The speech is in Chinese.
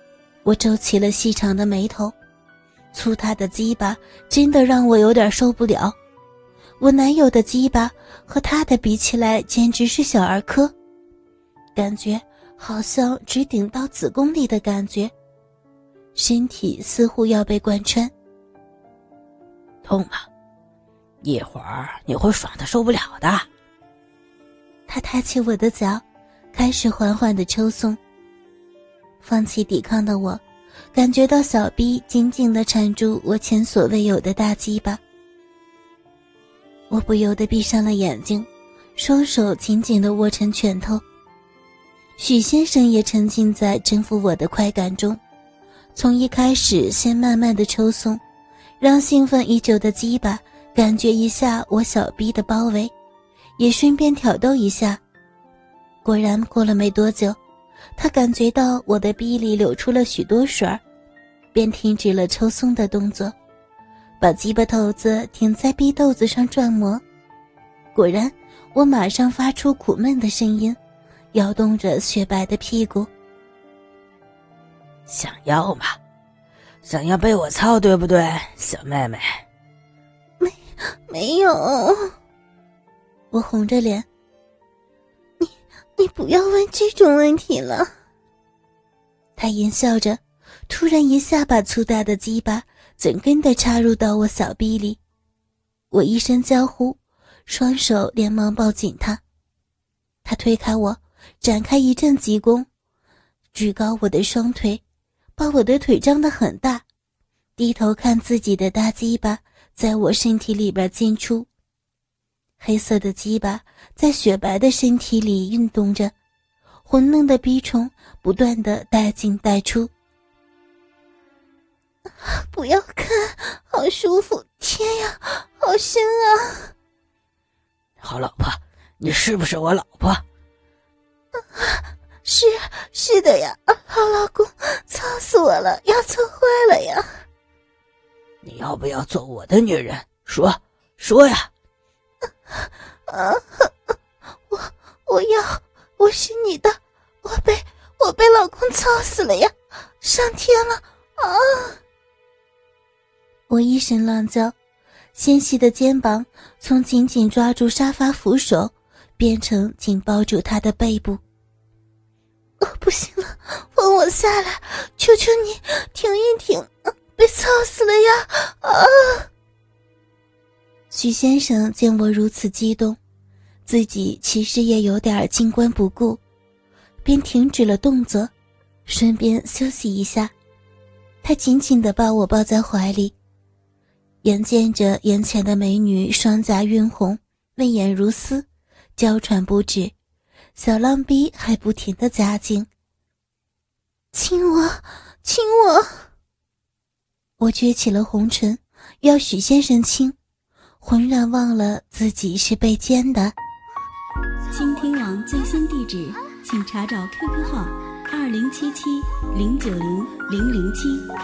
我皱起了细长的眉头，粗大的鸡巴真的让我有点受不了。我男友的鸡巴和他的比起来，简直是小儿科，感觉好像只顶到子宫里的感觉。身体似乎要被贯穿，痛吗？一会儿你会爽的受不了的。他抬起我的脚，开始缓缓的抽松。放弃抵抗的我，感觉到小臂紧紧的缠住我前所未有的大鸡巴。我不由得闭上了眼睛，双手紧紧的握成拳头。许先生也沉浸在征服我的快感中。从一开始，先慢慢的抽松，让兴奋已久的鸡巴感觉一下我小臂的包围，也顺便挑逗一下。果然，过了没多久，他感觉到我的臂里流出了许多水儿，便停止了抽送的动作，把鸡巴头子停在臂豆子上转磨。果然，我马上发出苦闷的声音，摇动着雪白的屁股。想要吗？想要被我操，对不对，小妹妹？没，没有。我红着脸。你，你不要问这种问题了。他淫笑着，突然一下把粗大的鸡巴整根的插入到我小臂里，我一声娇呼，双手连忙抱紧他。他推开我，展开一阵急攻，举高我的双腿，把我的腿张得很大，低头看自己的大鸡巴在我身体里边进出。黑色的鸡巴在雪白的身体里运动着，浑嫩的逼虫不断的带进带出。不要看，好舒服！天呀，好深啊！好老婆，你是不是我老婆？是是的呀，好老公，操死我了，要操坏了呀！你要不要做我的女人？说说呀！啊！我我要，我是你的，我被我被老公操死了呀！上天了啊！我一声浪叫，纤细的肩膀从紧紧抓住沙发扶手，变成紧抱住他的背部。哦，不行了，放我下来！求求你停一停！被操死了呀！啊！许先生见我如此激动，自己其实也有点静观不顾，便停止了动作，顺便休息一下。他紧紧地把我抱在怀里，眼见着眼前的美女双颊晕红，媚眼如丝，娇喘不止，小浪逼还不停的夹紧。亲我，亲我！我撅起了红唇，要许先生亲。浑然忘了自己是被奸的。倾听网最新地址，请查找 QQ 号二零七七零九零零零七